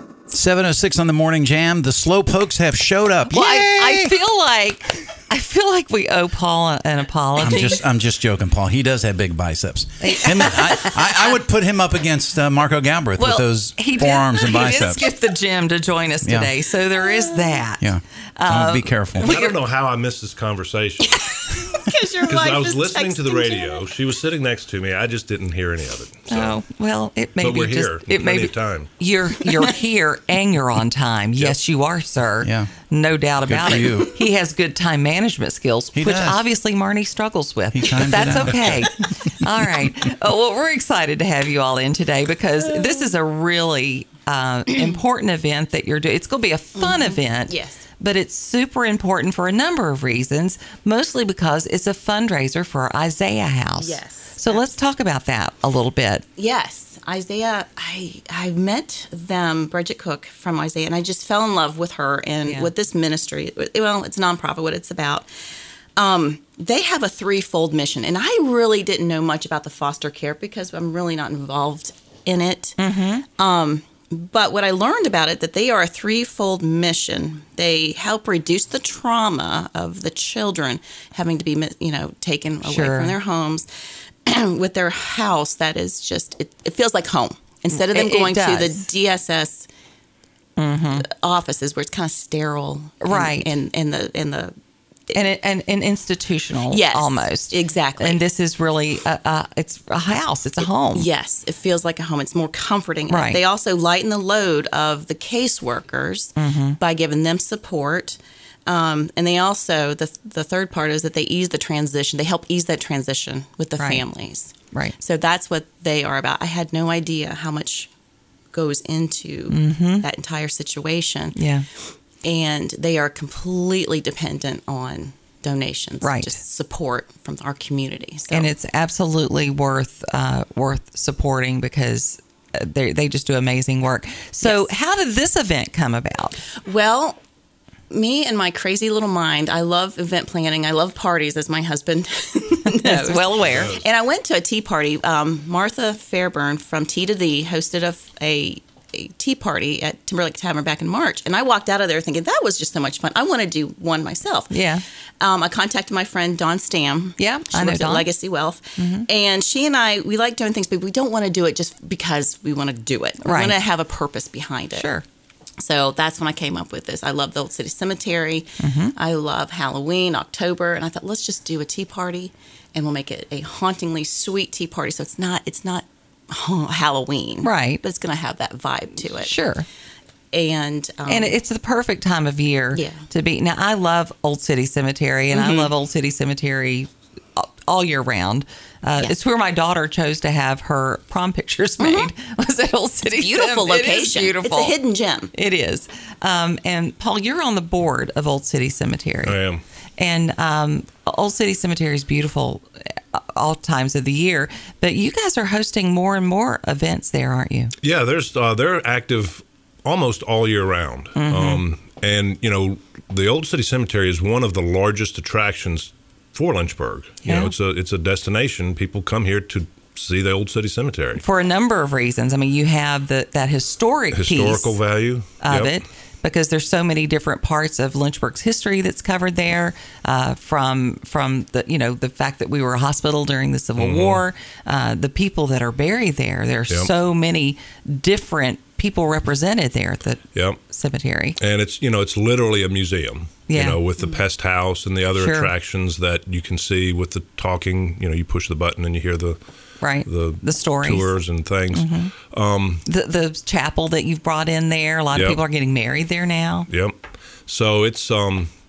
706 on the morning jam. The slow pokes have showed up. Well, I, Yay! I feel like I feel like we owe Paul an I'm apology. just I'm just joking, Paul. He does have big biceps. Him, I, I, I would put him up against uh, Marco Galbraith with those he did- forearms and he biceps. Did skip the gym to join us Yeah. today, so there is that. yeah, Oh, Uh, be careful. I don't know how I missed this conversation because your because wife I was is listening to the texting radio. She was sitting next to me. I just didn't hear any of it. you. So. Oh well, it may But be we're just here. it may Plenty be of time. You're you're here and you're on time. Yes, you are, sir. Yeah. no doubt about for it. you. He has good time management skills, He which does. obviously Marnie struggles with. timed But it that's out. okay. all right. Uh, well, we're excited to have you all in today because this is a really uh, important event that you're doing. It's going to be a fun Mm-hmm. event. Yes. But it's super important for a number of reasons, mostly because it's a fundraiser for Isaiah House. Yes. So let's talk about that a little bit. Yes, Isaiah. I I met them, Bridget Cook from Isaiah, and I just fell in love with her and Yeah. with this ministry. Well, it's a nonprofit. What it's about. Um, they have a threefold mission, and I really didn't know much about the foster care because I'm really not involved in it. Mm-hmm. Um, but what I learned about it that they are a threefold mission. They help reduce the trauma of the children having to be, mi- you know, taken away Sure. from their homes with their house that is just it, it feels like home instead of them It- it going to the does. Mm-hmm. DSS offices where it's kind of sterile, and- Right. And and the and the and it, and, and institutional Yes, almost exactly. and this is really a, a, it's a house it's a home Yes, it feels like a home. It's more comforting. Right. They also lighten the load of the caseworkers Mm-hmm. by giving them support. Um, and they also the the third part is that they ease the transition. They help ease that transition with the Right. families. right So that's what they are about. I had no idea how much goes into that entire situation. Mm-hmm. yeah And they are completely dependent on donations, Right. Just support from our community. So and it's absolutely worth uh, worth supporting because uh, they they just do amazing work so how did this event come about Well, me and my crazy little mind, I love event planning. I love parties, as my husband knows. well aware and I went to a tea party. Um, Martha Fairburn from Tea to Thee hosted a, a, a tea party at Timberlake Tavern back in March. And I walked out of there thinking, that was just so much fun. I want to do one myself. Yeah. Um, I contacted my friend Dawn Stam. Yeah, She I know works Dawn. Mm-hmm. at Legacy Wealth. And she and I, we like doing things, but we don't want to do it just because we want to do it. We Right. want to have a purpose behind it. sure So that's when I came up with this. I love the Old City Cemetery. Mm-hmm. I love Halloween, October, and I thought let's just do a tea party, and we'll make it a hauntingly sweet tea party. So it's not it's not ha- Halloween, Right. But it's going to have that vibe to it. sure And um, and it's the perfect time of year Yeah. Mm-hmm. to be. Now, I love Old City Cemetery, and I love Old City Cemetery all- all year round. Uh, Yeah. Mm-hmm. It's where my daughter chose to have her prom pictures made. Was at Old City. beautiful Cem- It is location. beautiful. It's a hidden gem. It is. Um, and Paul, you're on the board of Old City Cemetery. I am. And um, Old City Cemetery is beautiful uh, all times of the year, but you guys are hosting more and more events there, aren't you? Yeah, there's uh, they're active almost all year round, Mm-hmm. um, and you know the Old City Cemetery is one of the largest attractions for Lynchburg. You Yeah. know, it's a it's a destination. People come here to see the Old City Cemetery. for a number of reasons. I mean, you have the that historic Historical piece value of Yep. it because there's so many different parts of Lynchburg's history that's covered there. Uh, from from the you know the fact that we were a hospital during the Civil War, uh, the people that are buried there. There are Mm-hmm. Yep. so many different people represented there at the Yep. cemetery. and it's you know it's literally a museum Yeah. Mm-hmm. you know with the pest house and the other Sure. attractions that you can see with the talking you know you push the button and you hear the Right, Mm-hmm. the, the stories, tours and things the the chapel that you've brought in there. A lot of Yep. people are getting married there now. yep so it's um